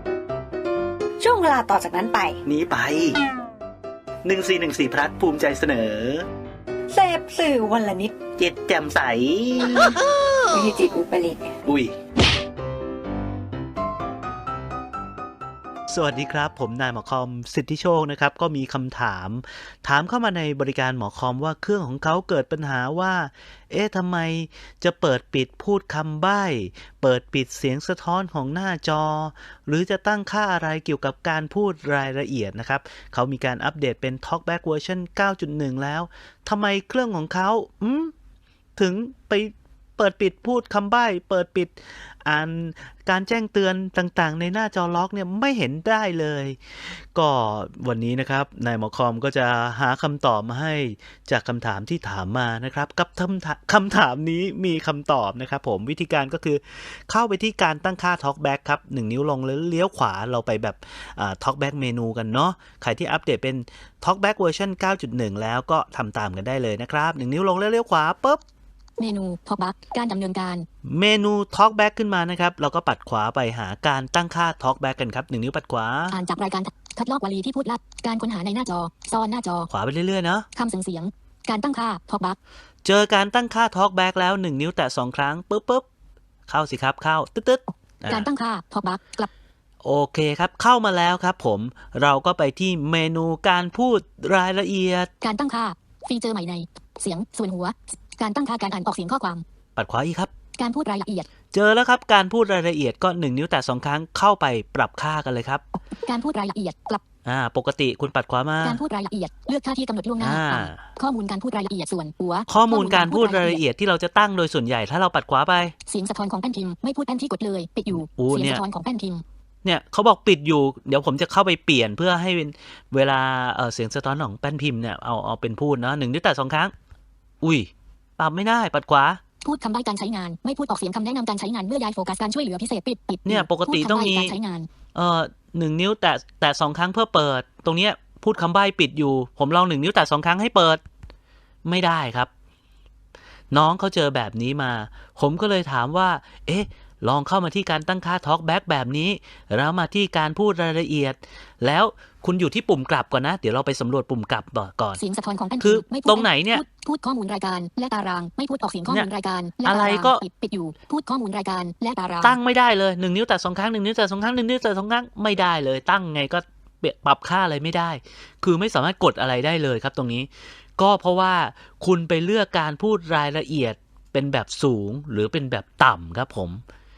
ช่วงเวลาต่อจากนั้นไป นี้ไป 1414พลัดภูมิใจเสนอ เสพสื่อวันละนิด เจ็ดแจ่มใสวิธีจิตอุปริตอุ้ย สวัสดีครับ ผมนายหมอคอมสิทธิโชคนะครับ ก็มีคำถาม ถามเข้ามาในบริการหมอคอมว่าเครื่องของเขาเกิดปัญหาว่า เอ๊ะทำไมจะเปิดปิดพูดคำใบ้ เปิดปิดเสียงสะท้อนของหน้าจอ หรือจะตั้งค่าอะไรเกี่ยวกับการพูดรายละเอียดนะครับ เขามีการอัปเดตเป็น Talkback เวอร์ชัน9.1 แล้วทำไมเครื่องของเขาอืมถึงไป เปิดปิดพูดคำใบ้ เปิดปิดอ่านการแจ้งเตือนต่างๆ ในหน้าจอล็อกเนี่ยไม่เห็นได้เลย ก็วันนี้นะครับนายหมอคอมก็จะหาคำตอบมาให้จากคำถามที่ถามมานะครับ กับคำถาคำถามนี้มีคำตอบนะครับผมวิธีการก็คือเข้าไปที่การตั้งค่า Talkback ครับ 1 นิ้วลงแล้วเลี้ยวขวาเราไปแบบ Talkback เมนูกันเนาะใครที่อัปเดตเป็น Talkback เวอร์ชัน9.1 แล้วก็ทำตามกันได้เลยนะครับ 1 นิ้วลงแล้วเลี้ยวขวาปุ๊บ เมนูพอบักการดำเนินการ เมนู Talkback ขึ้นมานะครับ เราก็ปัดขวาไปหาการตั้งค่า Talkback กันครับหนึ่งนิ้วปัดขวา อ่านจากรายการคัดลอกวลีที่พูดลัดการค้นหาในหน้าจอซ่อนหน้าจอ ขวาไปเรื่อยๆเนาะคำเสียงเสียง การตั้งค่าพอบักเจอการตั้งค่า Talkback แล้ว1นิ้วแตะ2ครั้งปุ๊บปุ๊บเข้าสิครับเข้าตึ๊ดตึ๊ดอะการตั้งค่าพอบักกลับโอเคครับ เข้ามาแล้วครับผม เราก็ไปที่เมนูการพูดรายละเอียด การตั้งค่า ฟีเจอร์ใหม่ใน เสียงส่วนหัว การตั้งค่าการอ่านออกเสียงข้อความ ปัดขวาอีกครับ การพูดรายละเอียด เจอแล้วครับ การพูดรายละเอียดก็ 1 นิ้วแตะ2ครั้งเข้าไปปรับค่ากันเลยครับ การพูดรายละเอียดกลับอ่าปกติคุณปัดขวามา การพูดรายละเอียดเลือกค่าที่กำหนดล่วงหน้าอ่าต่ำข้อมูลการพูดรายละเอียดส่วนหัว ข้อมูลการพูดรายละเอียดที่เราจะตั้งโดยส่วนใหญ่ถ้าเราปัดขวาไป เสียงสะท้อนของแป้นพิมพ์ไม่พูดแป้นที่กดเลยปิดอยู่โอ้เสียงเนี่ยสะท้อนของแป้นพิมพ์เนี่ยเขาบอกปิดอยู่ เดี๋ยวผมจะเข้าไปเปลี่ยนเพื่อให้เป็นเวลาเอ่อเสียงสะท้อนของแป้นพิมพ์เนี่ยเอาเอาเป็นพูดเนาะหนึ่งนิ้วแตะสองครั้ง อุ้ย ปรับไม่ได้ปัดขวา พูดคำใบ้การใช้งาน ไม่พูดออกเสียงคำแนะนำการใช้งานเมื่อย้ายโฟกัสการช่วยเหลือพิเศษปิดปิดเนี่ยปกติพูดคำต้องใบ้มีการใช้งานเอ่อหนึ่งนิ้วแตะแตะสองครั้งเพื่อเปิด ตรงเนี้ยพูดคำใบ้ปิดอยู่ ผมลองหนึ่งนิ้วแตะสองครั้งให้เปิด ไม่ได้ครับ น้องเขาเจอแบบนี้มา ผมก็เลยถามว่า เอ๊ะ ลองเข้ามาที่การตั้งค่า Talkback แบบนี้ แล้วมาที่การพูดรายละเอียด แล้ว คุณอยู่ที่ปุ่มกลับก่อนนะ เดี๋ยวเราไปสำรวจปุ่มกลับก่อนเสียงสะท้อนของแป้นคือพิมพ์ไม่พูดตรงไหนเนี่ยพูดพูดข้อมูลรายการและตาราง ไม่พูดออกเสียงข้อมูลรายการและอะไรตารางก็ปิดปิดอยู่พูดข้อมูลรายการและตารางตั้งไม่ได้เลยหนึ่งนิ้วแตะสองครั้งหนึ่งนิ้วแตะสองครั้งหนึ่งนิ้วแตะสองครั้งไม่ได้เลย ตั้งไงก็เปลี่ยนปรับค่าอะไรไม่ได้ คือไม่สามารถกดอะไรได้เลยครับตรงนี้ ก็เพราะว่าคุณไปเลือกการพูดรายละเอียดเป็นแบบสูงหรือเป็นแบบต่ำครับผม